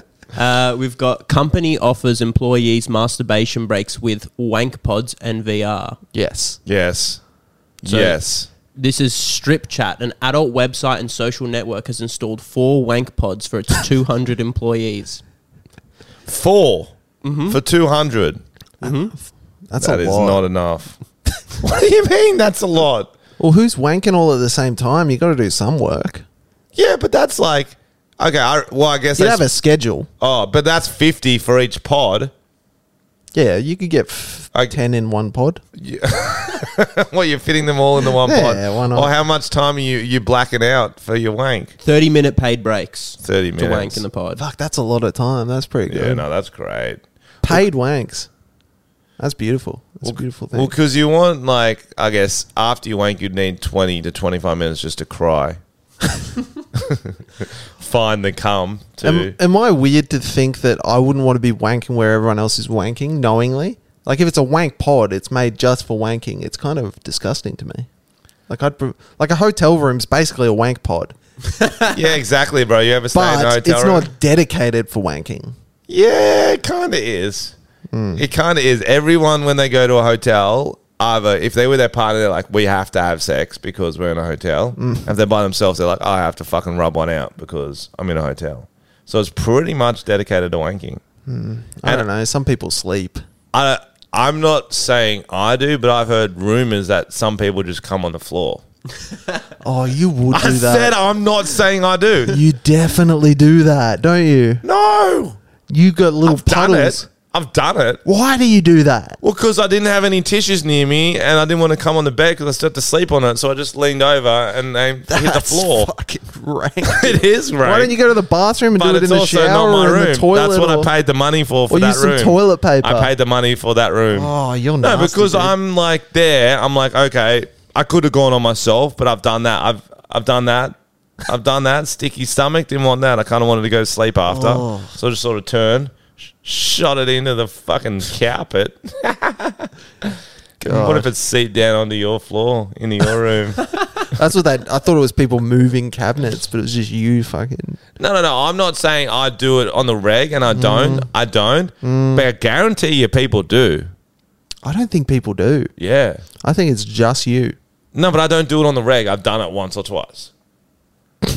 Uh, we've got company offers employees masturbation breaks with wank pods and VR. Yes. Yes, So- yes. This is Strip Chat, an adult website and social network has installed four wank pods for its 200 employees. 4 for two hundred. That's Mm-hmm. That a is lot. not enough. what do you mean? That's a lot. well, who's wanking all at the same time? You got to do some work. Yeah, but that's like okay. I, well, I guess You that's have a schedule. oh, but that's fifty for each pod. Yeah, you could get f- I- ten in one pod. Well, you're fitting them all into one Yeah, pod. why not? Or how much time are you you blacking out for your wank? 30 minute paid breaks 30 to minutes. wank in the pod. Fuck, that's a lot of time. That's pretty good. Yeah, no, that's great. Paid wanks. That's beautiful. That's a beautiful thing. Well, because you want like I guess after you wank, you'd need twenty to twenty five minutes just to cry. Find the cum to. am, am I weird to think that I wouldn't want to be wanking where everyone else is wanking knowingly? Like if it's a wank pod, it's made just for wanking. It's kind of disgusting to me. Like I'd pre- like a hotel room's basically a wank pod, yeah, exactly, bro. You ever stay in a but hotel it's room? not dedicated for wanking. Yeah, it kind of is. Hmm. It kind of is. Everyone, when they go to a hotel, either if they were their partner, they're like, we have to have sex because we're in a hotel. Hmm. If they're by themselves, they're like, I have to fucking rub one out because I'm in a hotel. So it's pretty much dedicated to wanking. I And- don't know. Some people sleep. I, I'm not saying I do, but I've heard rumors that some people just come on the floor. Oh, you would I do that. said I'm not saying I do. you definitely do that, don't you? no, You got little I've done puddles. it. I've done it. Why do you do that? Well, because I didn't have any tissues near me and I didn't want to come on the bed because I still had to sleep on it. So I just leaned over and they hit the floor. Fucking rank. it is right. Why don't you go to the bathroom and but do it it's in the also shower not my or in room. the toilet? That's what or- I paid the money for for or that use some room. toilet paper. I paid the money for that room. Oh, you're no, nasty. because dude. I'm like there. I'm like okay. I could have gone on myself, but I've done that. I've I've done that. I've done that. Sticky stomach. Didn't want that. I kind of wanted to go sleep after. Oh. So I just sort of turned, sh- shot it into the fucking carpet. What if it's seat down onto your floor in your room? That's what that. I thought it was people moving cabinets, but it was just you fucking. no, no, no. I'm not saying I Mm. do it on the reg and I don't. I don't. But I guarantee you people do. I don't think people do. Yeah. I think it's just you. No, but I don't do it on the reg. I've done it once or twice.